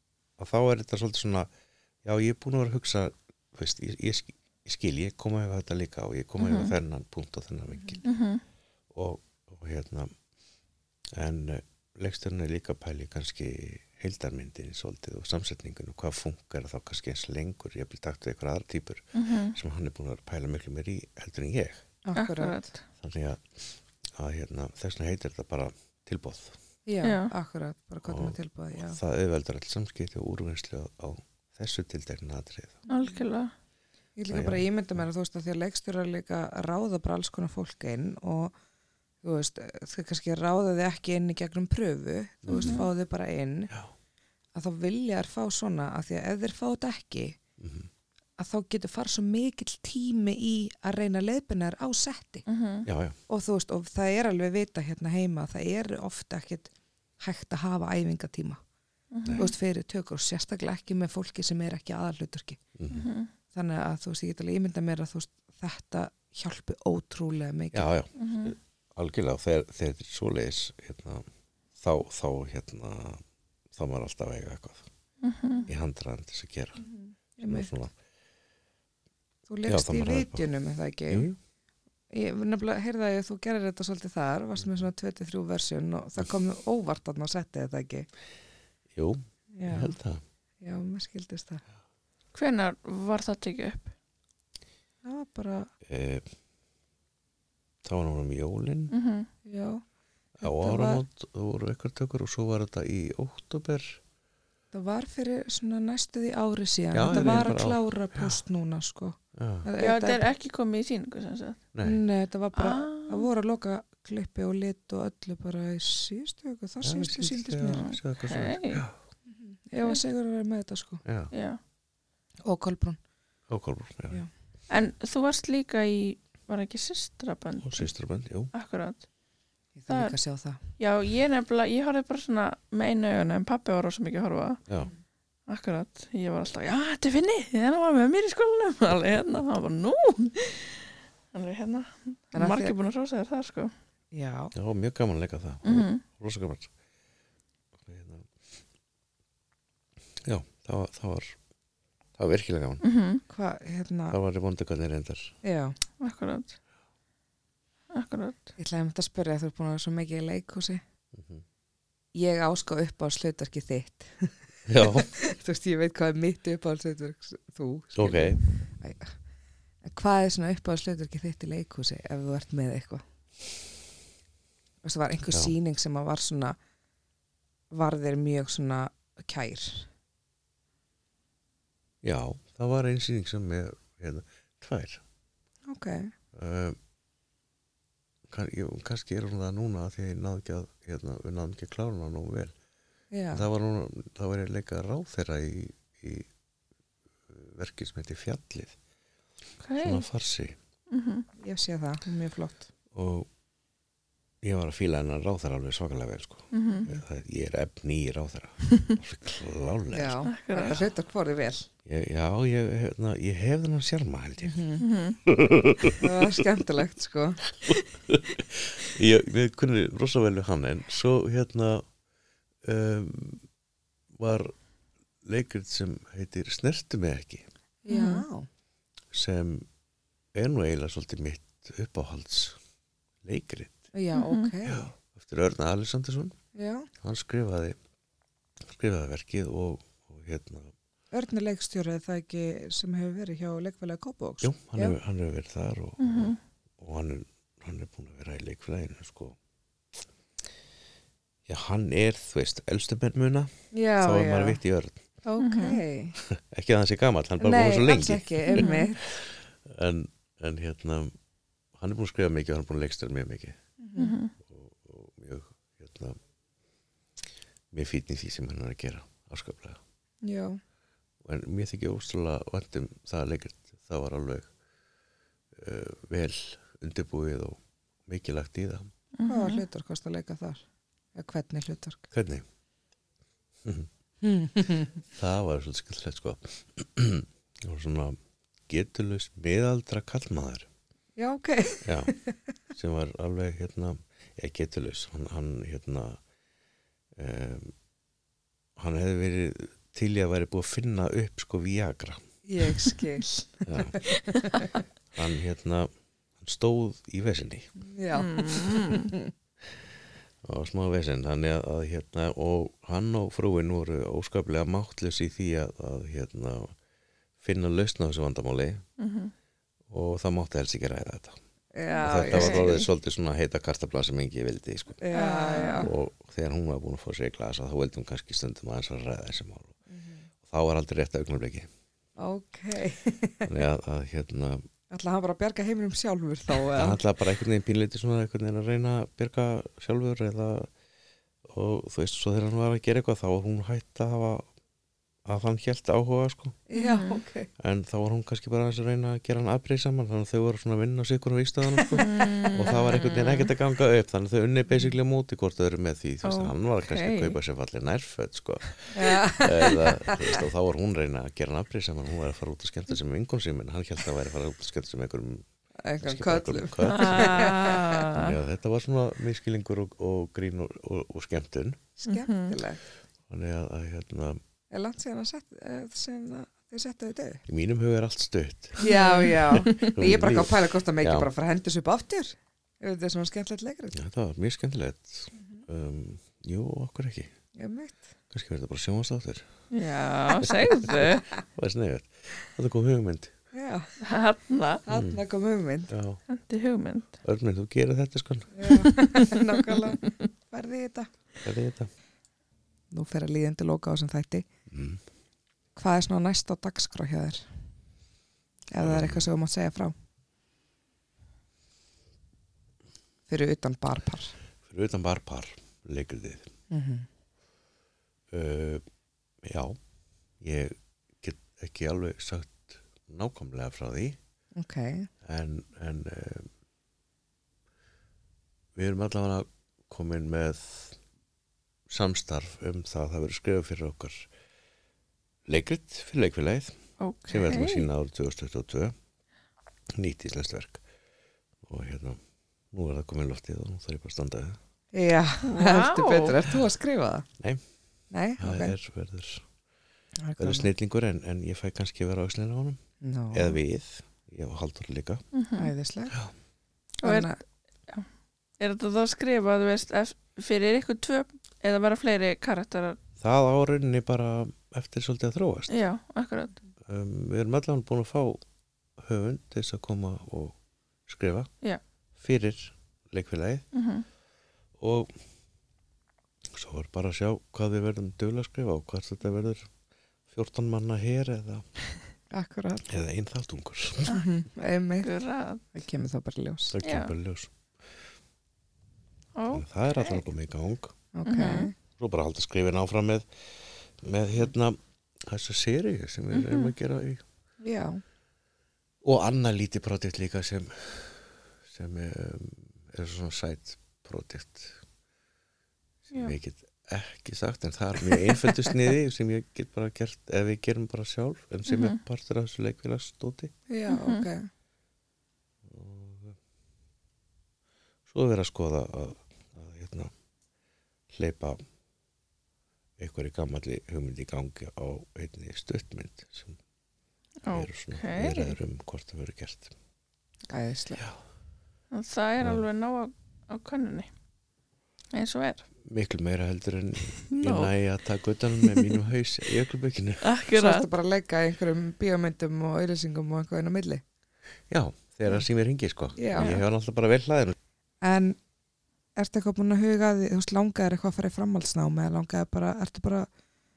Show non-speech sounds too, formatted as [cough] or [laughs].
og þá er þetta svolítið svona já ég er búin að vera að hugsa þú veist, ég, ég, sk- ég skil, ég koma yfir þetta líka og ég koma yfir Mhm. þennan punkt og þennan vingil -hmm. og, og hérna en leiksturinn er líka að pæli kannski heildarmyndin svolítið og samsetningun og hvað funkar þá kannski eins lengur, ég vil takt við eitthvað aðra týpur sem hann er búin að vera að pæla miklu mér í heldur en ég Akkurat, Akkurat þannig að, að hérna, þessna heitir þetta bara tilbóð já, Já. akkurat bara hvað Og- það með tilbúið, já og það auðveldar alls samskipti og úrvinnslu á, á þessu tildegna atrið Algjörlega Ég Já, líka já. bara ímynda mér að þú veist að því að leikstjórar líka ráða bara alls konar fólk inn og þú veist, þau kannski ráða þið ekki inn í gegnum pröfu, þú veist, Mhm. fá þið bara inn Já. að þá vilja þær fá svona að því að ef þeir fá þetta ekki mm -hmm. að þá getur farið svo mikill tími í að reyna leiðbunnar á setti mm já, já, og þú veist, og það er alveg vita hérna heima, að það er ofta ekkit hægt að hafa æfingatíma þú veist, fyrir tökur, sérstaklega ekki með fólki sem er ekki aðalhuturki mm þannig að þú veist, ég get alveg ímynda mér að þú veist, þetta hjálpi ótrúlega mikið. já, já, algjörlega þegar, þegar þetta er svoleiðis hérna, þá, þá hérna þá maður alltaf að eiga eitthvað í handraðan til þess að gera sem er Einmitt. svona, þú leggst þá í maður er bara- vitjunum, er það ekki? jú, jú, Ég nefnilega, heyrða ég að þú gerir þetta svolítið þar, varst með svona 23 versjun og það kom óvart að ná setti þetta ekki. jú Já, ég held það já, mér skildist það. Hvenær var það tekið upp? Það var bara, e, þá var hún um jólin Mm já, á Þetta var- áramót voru eitthvað tökur og svo var þetta í óttúber það var fyrir svona næstuði ári síðan, Já, þetta ég var bara að á- klára post núna, sko. já, Já, þetta er ekki komið í síningu sem sagt nei, Nei, þetta var bara, Ah. það voru að loka klippi og lit og öllu bara í síðustu viku, það Já, síðustu síðustu, síndist já, mér. síðustu eitthvað svona. Hey. Já, Ég var segur að vera með þetta, sko. já, Já. Og Kolbrún. og Kolbrún já, Já. En þú varst líka í, var ekki systrabönd? og sýsturbönd, jú Akkurat Ég Það- þarf líka að sjá það. Já, ég nefnilega, ég horfði bara svona með einu augun en pappi var rosa mikið að horfa já, Akkurat, ég var alltaf, já, þetta er finni, hérna var með mér í skólanum, [laughs] alveg hérna, hann var nú, alveg hérna, En af því margir að- búin að rosa þér það, sko. já, Já, mjög gaman að leika það mm Mhm, -hmm. Rosa gaman Hérna. Já, það var það var, það var virkilega gaman Mm -hmm. hvað, hérna Það var vondugarnir reyndar já, mhm, Akkurát Akkurát ég ætlaði einmitt að spyrja þú er búin að vera svo mikið í leikhúsi mm ég áska upp á slutverki þitt Já, [laughs] þú veist, ég veit hvað er mitt upp á slutverk þú, skilur. [laughs] ok hvað er svona upp á slutverki þitt í leikhúsi ef þú ert með eitthvað þú veist, það var einhver Já. sýning sem að var svona var þér mjög svona kær Já, það var einn sýning sem með hérna, tvær ok, uh, kann, ég, kannski er hún það núna af því að ég náði ekki að hérna, við náðum ekki að klára hana nógu vel já, það var, núna, það var ég að leika ráþeira í, í verkið sem heitir Fjallið okay. svona farsi mm -hmm. ég sé það, hún er mjög flott og ég var að fíla hennar ráþeira alveg svakalega vel sko. Mm -hmm. Mhm. mm. það, ég er efni í [laughs] ráþeira klálega já, Akkurát þetta hlutar hvorið vel ég, já, ég, hérna, ég hef þennan sjálma held ég mm -hmm. það var skemmtilegt sko ég, við kunni rosa vel við hann en svo hérna um, var leikrið sem heitir Snertu mig ekki já, sem er nú eiginlega svolítið mitt uppáhalds leikrið já, Mhm. ok eftir Örna Alessandarsson já, hann skrifaði skrifaði verkið og, og hérna örnuleikstjóri það ekki sem hefur verið hjá leikfælega Kópavóks jú, hann Já. Mhm. hefur hann hefur verið þar og, Mm -hmm. og hann, er, hann er búin að vera í leikflæðinu sko já, hann er, þú veist, elstu menn muna já, þá er já. Mhm. maður vitt í örn ok ekki að hann sé gamall, hann er bara nei, búin svo alls lengi Mhm. ekki, emmi en, en hérna hann er búin að skrifa mikið og hann er búin að leikstöra mjög mikið Mhm. Mm -hmm. og, og mjög hérna mjög fínn í því sem hann er að gera afsköflega, já, en mér þykir óstrúlega vandum það leikert, það var alveg uh, vel undirbúið og mikið lagt í það hvað Mhm. var hlutar kost að leika þar eða hvernig hlutar hvernig? [laughs] Mhm. það var svolítið skemmtilegt sko [clears throat] það var svona getulust miðaldra kallmaður já, ok Já, sem var alveg hérna, ég geturlaus hann, hann hérna um, hann hefði verið til ég að væri búið að finna upp sko Viagra ég skil, Já. hann hérna hann stóð í vesinni já Mhm. og smá vesinn þannig að, að hérna og hann og frúin voru óskaplega máttlös í því að, að hérna finna lausna á þessu vandamáli og það mátti helst ekki ræða þetta já, og þetta ég var skil. orðið svolítið svona heita kartabla sem engi vildi sko já, já, og þegar hún var búin að fá sér í glasa þá vildum kannski stundum aðeins að ræða þessi mál og þá var aldrei rétt augnabliki ok þannig að, að hérna, ætla hann bara að bjarga heiminum sjálfur þá hann eða? ætlaði bara einhvern veginn pínleiti svona einhvern veginn að reyna að byrga sjálfur eða, og þú veist, svo þegar hann var að gera eitthvað þá var hún hætt að hafa að hann hjælt áhuga sko já, ok en þá var hún kannski bara aðeins að reyna að gera hann aðbreyð saman þannig að þau voru svona að vinna sig hvernig vístöðan sko. og það var einhvern veginn ekkert að ganga upp þannig að þau unni basically á móti hvort þau eru með því þú veist, hann var kannski að Ókei. kaupa sér fallið nærföld sko. já, eða, þú veist, og þá var hún reyna að gera hann afbrið sem hún var að fara út að skemmta sem vingun sín en hann held að væri að fara út að skemmta sem einhverjum einhvern kannski bara köllum einhverjum köllum. [laughs] ah. Þannig að þetta var svona miskilingur og, og grín og, og, og skemmtun skemmtilegt, þannig að, að hérna, er langt síðan að sett, eh, síðan að þið settu þau döð í mínum hug er allt stutt já, [laughs] já Ég er bara ekki að pæla hvort að Já. meikið bara fara að henda þessu upp aftur Ef Þetta er svona skemmtilegt leikrið Já, þetta var mjög skemmtilegt um, jú, okkur ekki Ég mitt kannski verður þetta bara sjónastáttur Já, segðu það er sniðið, þetta kom hugmynd Já, Hanna, Mm. þarna kom hugmynd já, Hérna, hendi hugmynd örmynd, þú gerir þetta sko Já, [laughs] Nákvæmlega, færði í þetta þetta er þetta Nú fer að líðandi loka á sem þætti mm. Hvað er svona næsta dagskrá hjá þér? Ef það er eitthvað sem þú mátt segja frá Fyrir utan barpar fyrir utan barpar, leikur þið mm Mhm. -hmm. Uh, já, ég get ekki alveg sagt nákvæmlega frá því Ok, en, en uh, við erum allavega komin með samstarf um það að það verður skrifað fyrir okkar leikrit fyrir leikfélagið Ok, sem við ætlum að sína árið 2022 nýtt íslenskt verk og hérna, nú er það komin loftið og nú þarf ég bara að standa við það. Já, [laughs] heldur Vá. betur. Er þú að skrifa það? Nei. Nei, ok. Það er verður, Það er verður gaman. snillingur en, en ég fæ kannski að vera á aukslinna á honum Nó, eða við, ég og Haldur líka Mhm. æðislega. Og er, Þannig að- er þetta þá að skrifa, þú veist, ef, fyrir ykkur tvö eða vera fleiri karakterar? það á rauninni bara eftir svolítið að þróast Já, akkurat. um, við erum allan búin að fá höfund til þess að koma og skrifa Já. fyrir leikfélagi Mm Mhm. og svo er bara að sjá hvað við verðum duglega að skrifa og hvað þetta verður 14 manna hér eða, Akkurat. eða einþáttungur Einmitt. Akkurat. Það kemur þá bara í ljós. það Já. kemur bara í ljós Ó, okay. það er allan komið í gang Ok. Mhm. svo bara halda skrifin áfram með með hérna þessa séri sem Mhm. við erum að gera í Já. og annað lítið projekt líka sem sem um, er svona sæt projekt sem Já. ég get ekki sagt en það er mjög einföldu sniði [laughs] sem ég get bara gert ef við gerum bara sjálf en sem Mhm. er partur af þessu leikfélagsdóti Já, Mhm. ok. og uh, svo er verið að skoða að, að hérna, hleypa einhverju gammalli hugmynd í gangi á einni stuttmynd sem eru svona Ókei. meiraður um hvort það verið gert Æðislega. en það er Já. alveg ná á, á könnunni. Eins og er. miklu meira heldur en ég næ að taka utanum með mínum haus í öklubygginu Svo Akkurat. ertu bara að leggja í einhverjum bíómyndum og auðlýsingum og eitthvað inn á milli. já, þegar það sem ég ringi sko Já. ég hef náttúrulega bara vel hlaðinu En ertu eitthvað búin að huga að því, þú veist, langaðir eitthvað að fara í framhaldsnámi eða langaðir bara, ertu bara,